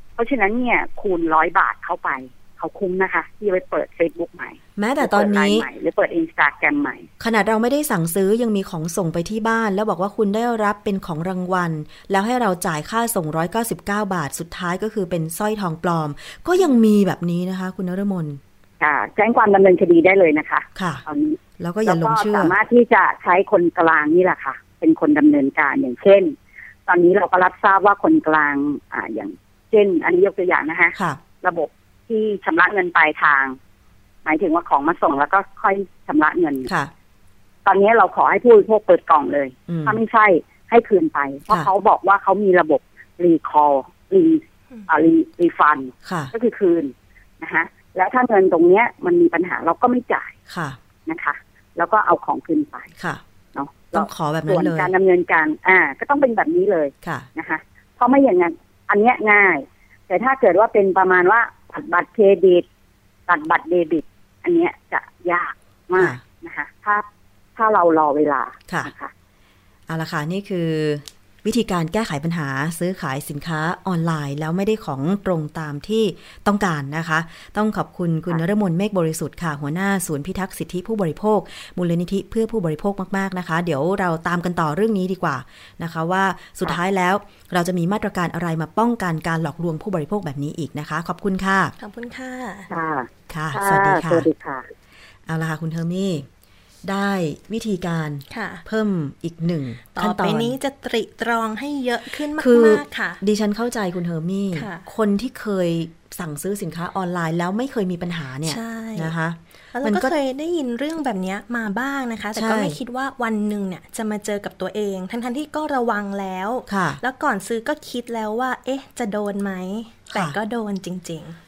เพราะฉะนั้นเนี่ย คูณร้อยบาทเข้าไป เขาคุ้มนะคะ ที่ไปเปิด Facebook ใหม่ แม้แต่ตอนนี้ หรือเปิดไลใหม่หรือเปิดอินสตาแกรมใหม่ ขนาดเราไม่ได้สั่งซื้อยังมีของส่งไปที่บ้าน แล้วบอกว่าคุณได้รับเป็นของรางวัล แล้วให้เราจ่ายค่าส่ง 199 บาทสุดท้ายก็คือเป็นสร้อยทองปลอม ก็ยังมีแบบนี้นะคะคุณนรมน ค่ะ แจ้งความดำเนินคดีได้เลยนะคะ ค่ะ ตอนนี้ แล้วก็อ แล้ว ย่าหล ก็ งเชื่อ สามารถที่จะใช้คนกลางนี่แหละค่ะ เป็นคนดำเนินการอย่างเช่น ตอนนี้เราก็รับทราบว่าคนกลางอ่าอย่างเช่น อันนี้ยกตัวอย่างนะคะ ค่ะ ระบบที่ชำระเงินปลายทาง หมายถึงว่าของมาส่งแล้วก็ค่อยชำระเงิน ค่ะ ตอนนี้เราขอให้ผู้บริโภคเปิดกล่องเลย อืม ถ้าไม่ใช่ให้คืนไป เพราะ ค่ะ เขาบอกว่าเขามีระบบรีคอลรีอ่ารีรีฟัน ค่ะ ก็คือคืนนะคะแล้วถ้าเงินตรงเนี้ยมันมีปัญหาเราก็ไม่จ่าย ค่ะ นะคะ แล้วก็เอาของคืนไป ค่ะ เนาะ ต้องขอแบบ ส่ นั้ วน น เลย การดำเนินการอ่า ก็ต้องเป็นแบบนี้เลย ค่ะ นะคะ เพราะไม่อย่างนั้น อันเนี้ยง่าย แต่ถ้าเกิดว่าเป็นประมาณว่าตัดบัตรเครดิตตัดบัตรเดบิต อันเนี้ยจะยากมาก ค่ะ นะคะ ถ้าถ้าเรารอเวลา ค่ะ นะคะ เอาละค่ะ นี่คือวิธีการแก้ไขปัญหาซื้อขายสินค้าออนไลน์ แล้วไม่ได้ของตรงตามที่ต้องการนะคะ ต้องขอบคุณคุณน ค่ะ รมนเมฆบริสุทธิ์ค่ะ หัวหน้าศูนย์พิทักษ์สิทธิผู้บริโภค มูลนิธิเพื่อผู้บริโภคมาก ๆ นะคะ เดี๋ยวเราตามกันต่อเรื่องนี้ดีกว่านะคะ ว่าสุดท้ายแล้วเราจะมีมาตรการอะไรมาป้องกันการหลอกลวงผู้บริโภคแบบนี้อีกนะคะ ขอบคุณค่ะ ขอบคุณค่ะ ค่ะ ค่ะ ค่ะ สวัสดีค่ะ สวัสดีค่ะ เอาละค่ะคุณเทอร์มี่ ได้วิธีการ ค่ะ เพิ่มอีกหนึ่ง ต่ ขั้ อตนไป อน นี้จะตริตรองให้เยอะขึ้นม คือ ากๆค่ะ ดิฉันเข้าใจคุณเฮอร์มี่ ค่ะ คนที่เคยสั่งซื้อสินค้าออนไลน์แล้วไม่เคยมีปัญหาเนี่ย ใช่ นะคะ แล้ว มั เรา น ก็ ก็ เคยได้ยินเรื่องแบบเนี้ยมาบ้างนะคะ แต่ก็ ใช่ ไม่คิดว่าวันหนึ่งเนี่ยจะมาเจอกับตัวเอง ทั้งๆที่ก็ระวังแล้ว ค่ะ แล้วก่อนซื้อก็คิดแล้วว่า เอ๊ะ จะโดนไหม แต่ ค่ะ ก็โดนจริง